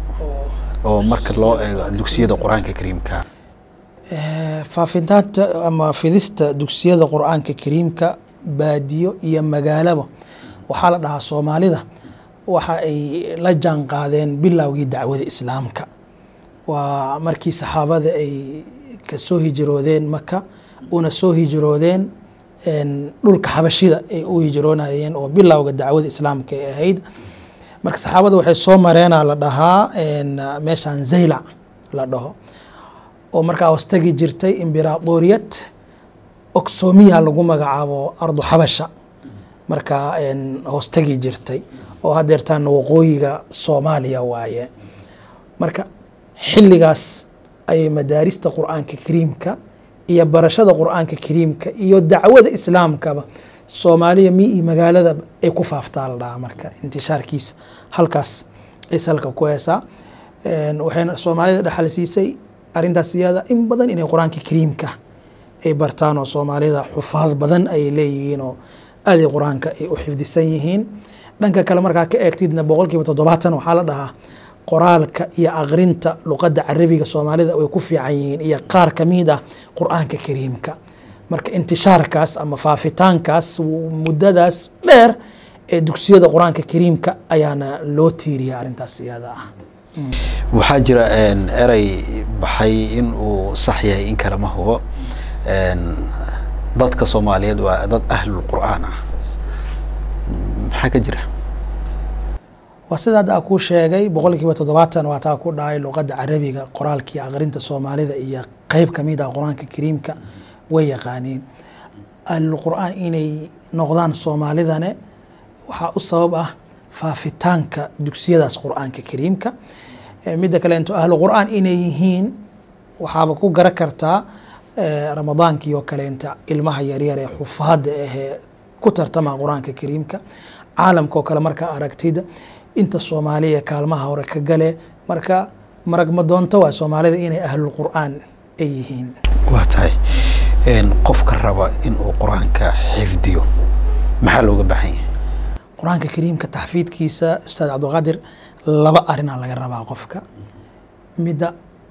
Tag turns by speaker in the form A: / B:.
A: oo marka loo eego dugsiyada qur'aanka kariimka
B: faafintaanta ama fidista dugsiyada qur'aanka kariimka baadiyo iyo magaalaba. Waxaa la dhahaa soomaalida. Waxa ay la jaan qaadeen bilowgii dacwada islaamka. Waa markii saxaabada ay ka soo hijroodeen maka una soo hijroodeen dhulka xabashida ay u hijroonayeen oo bilowga dacwada islaamka ay ahayd. Marka saxaabada waxay soo mareena la dhahaa meeshan zaylac la dhaho oo markaa hoostagi jirtay imbiraadoriyad oxomiya lagu magacaabo ardu xabasha. Markaa hoostagi jirtay oo hadeertaan waqooyiga soomaaliya waaye. Marka xilligaas ayay madaarista qur'aanka kariimka iyo barashada qur'aanka kariimka iyo dacwada islaamkaba soomaaliya mi magaalada ay ku faaftaa la dhahaa marka intishaarkiisa. Halkaas ay salka ku heesaa. Waxayna soomaalida dhexal siisay arrintaas iyada in badan inay qur'aanka kariimka ay bartaan oo soomaalida xufaad badan ay leeyihiin oo aaday qur'aanka ay u xifdisan yihiin. Dhanka kale markaa ka eegtidna boqol kiiba toddobaatan waxaa la dhahaa qoraalka iyo aqrinta luqadda carabiga soomaalida way ku fiican yihiin iyo qaar ka mid ah qur'aanka kariimka. Marka intishaarkaas ama faafitaankaas muddadaas dheer ee dugsiyada qur'aanka kariimka ayaana loo tiiriya arrintaas iyada ah
A: waxaa jira erey baxay in uu sax yahay in kale ma hubo. Dadka soomaaliyeed waa dad ahlul qur'aan ah. Maxaa ka jira?
B: Waa sida hadda kuu sheegay boqol kiiba toddobaatan waa taa ku dhahay luqadda carabiga qoraalka iyo aqrinta soomaalida iyo qeyb ka mid ah qur'aanka kariimka way yaqaaniin. Ahlulqur'aan inay noqdaan soomaalidane waxaa u sabab ah faafitaanka dugsiyadaas qur'aanka kariimka midda kale into ahlu qur'aan inay yihiin waxaaba ku gara kartaa ramadaankii oo kaleenta ilmaha yaryar ee xufaada ahee ku tartama qur'aanka kariimka. Caalamka oo kale markaa aragtida inta soomaaliya kaalmaha hore ka gale marka maragma doonto waa soomaalida inay ahlulqur'aan ay yihiin.
A: Waa tahay qofka raba inuu qur'aanka xifdiyo. Maxaa looga baahan yahay?
B: Qur'aanka kariimka taxfiidkiisa ustaad cabdulqaadir laba arinaa laga rabaa qofka. Midda